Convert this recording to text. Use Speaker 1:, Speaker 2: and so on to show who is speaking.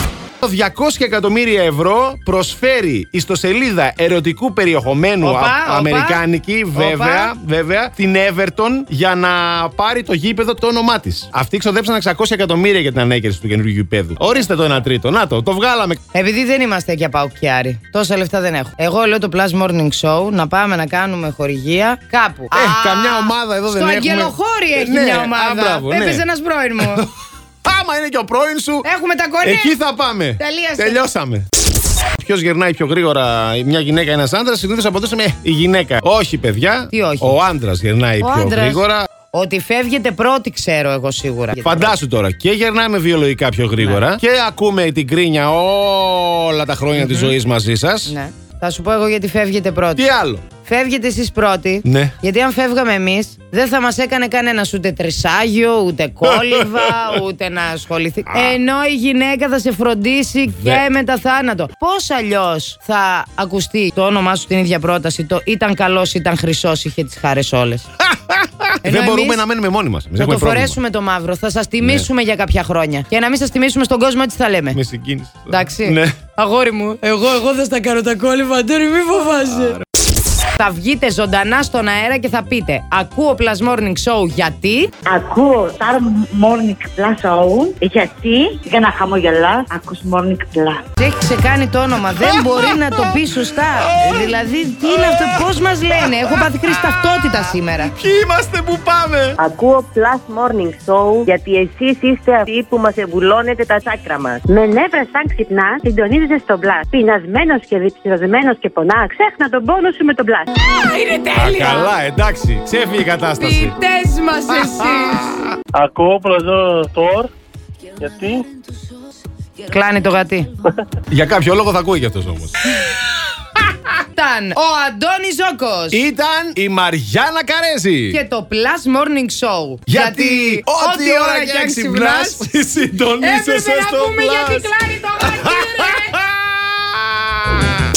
Speaker 1: 200 εκατομμύρια ευρώ προσφέρει ιστοσελίδα ερωτικού περιεχομένου
Speaker 2: Οπα,
Speaker 1: α-
Speaker 2: οπα.
Speaker 1: αμερικάνικη,
Speaker 2: Οπα.
Speaker 1: βέβαια, βέβαια, την Everton για να πάρει το γήπεδο το όνομά τη. Αυτοί ξοδέψαν 600 εκατομμύρια για την ανέκριση του καινούργιου γήπεδου. Ορίστε το 1 τρίτο. Να το, το βγάλαμε.
Speaker 2: Επειδή δεν είμαστε για παουκιάρι, τόσα λεφτά δεν έχω. Εγώ λέω το Plus Morning Show να πάμε να κάνουμε χορηγία κάπου.
Speaker 1: Ε, καμιά ομάδα εδώ δεν
Speaker 2: Στο
Speaker 1: έχουμε.
Speaker 2: Αγγελοχώρι
Speaker 1: Ε,
Speaker 2: έχει
Speaker 1: ναι,
Speaker 2: μια
Speaker 1: α,
Speaker 2: ομάδα.
Speaker 1: μπράβο, ναι.
Speaker 2: Έπαιζε ένα πρώην μου.
Speaker 1: Άμα είναι και ο πρώην σου.
Speaker 2: Έχουμε τα κόρια.
Speaker 1: Εκεί θα πάμε.
Speaker 2: Τελείωσε.
Speaker 1: Τελειώσαμε. Ποιο γερνάει πιο γρήγορα, μια γυναίκα, ένα άντρα, συνήθω απαντούσαμε «Ε, η γυναίκα. Όχι, παιδιά.
Speaker 2: Τι όχι?
Speaker 1: Ο άντρα γερνάει
Speaker 2: Ο
Speaker 1: πιο
Speaker 2: άντρας.
Speaker 1: γρήγορα.
Speaker 2: Ότι φεύγετε πρώτη, ξέρω εγώ σίγουρα.
Speaker 1: Φαντάσου τώρα, και γερνάμε βιολογικά πιο γρήγορα
Speaker 2: Ναι.
Speaker 1: και ακούμε την κρίνια όλα τα χρονια τη ζωή μαζί σα.
Speaker 2: Ναι. Θα σου πω εγώ γιατί φεύγετε πρώτη.
Speaker 1: Τι άλλο.
Speaker 2: Φεύγετε εσεί πρώτοι.
Speaker 1: Ναι.
Speaker 2: Γιατί αν φεύγαμε εμεί, δεν θα μα έκανε κανένα ούτε τρισάγιο, ούτε κόλυβα, ούτε να ασχοληθεί. Ενώ η γυναίκα θα σε φροντίσει
Speaker 1: Δε.
Speaker 2: και μετά θάνατο. Πώ αλλιώ θα ακουστεί το όνομά σου την ίδια πρόταση, το ήταν καλό, ήταν χρυσό, είχε τι χάρε όλε. Ε,
Speaker 1: Δεν μπορούμε να μένουμε μόνοι μα.
Speaker 2: Να το φορέσουμε το μαύρο. Θα
Speaker 1: Ναι.
Speaker 2: σα τιμήσουμε για κάποια χρόνια. Και να μην σα τιμήσουμε στον κόσμο, έτσι θα λέμε.
Speaker 1: Με συγκίνηση.
Speaker 2: Εντάξει.
Speaker 1: Ναι.
Speaker 2: Αγόρι μου, εγώ, εγώ δεν στα κάνω τα κόλλημα, Αντώνη, μη φοβάσαι. Θα βγείτε ζωντανά στον αέρα και θα πείτε Ακούω Plus Morning Show γιατί
Speaker 3: Ακούω Star Morning Plus Show γιατί για να χαμογελάς ακούς Morning Plus.
Speaker 2: σε έχει ξεκάνει το όνομα. Δεν μπορεί να το πει σωστά. δηλαδή, τι είναι αυτό, πώ μα λένε. Έχω πάθει κρίση ταυτότητα σήμερα.
Speaker 1: Ποιοι είμαστε που πάμε.
Speaker 4: Ακούω Plus Morning Show γιατί εσείς είστε αυτοί που μας εμβουλώνετε τα τσάκρα μας.
Speaker 5: Με νεύρα σαν ξυπνά, συντονίζεσαι στο μπλα. Πεινασμένο και διψασμένο και πονά, ξέχνα τον πόνο σου με τον μπλα.
Speaker 1: Α, καλά, εντάξει. Ξέφυγε η κατάσταση.
Speaker 2: Ποιητέ μα εσεί.
Speaker 6: Ακούω πλαζό τώρα. Γιατί?
Speaker 2: Κλάνει το γατί.
Speaker 1: Για κάποιο λόγο θα ακούει κι αυτό όμω.
Speaker 2: Ήταν ο Αντώνη Ζόκο
Speaker 1: Ήταν η Μαριάννα Καρέζη.
Speaker 2: και το Plus Morning Show.
Speaker 1: Γιατί ό,τι ώρα και αν ξυπνάς, συντονίζεσαι
Speaker 2: Έπρεπε να
Speaker 1: στο
Speaker 2: πούμε γιατί
Speaker 1: πλάσ.
Speaker 2: κλάνει το γατί, ρε.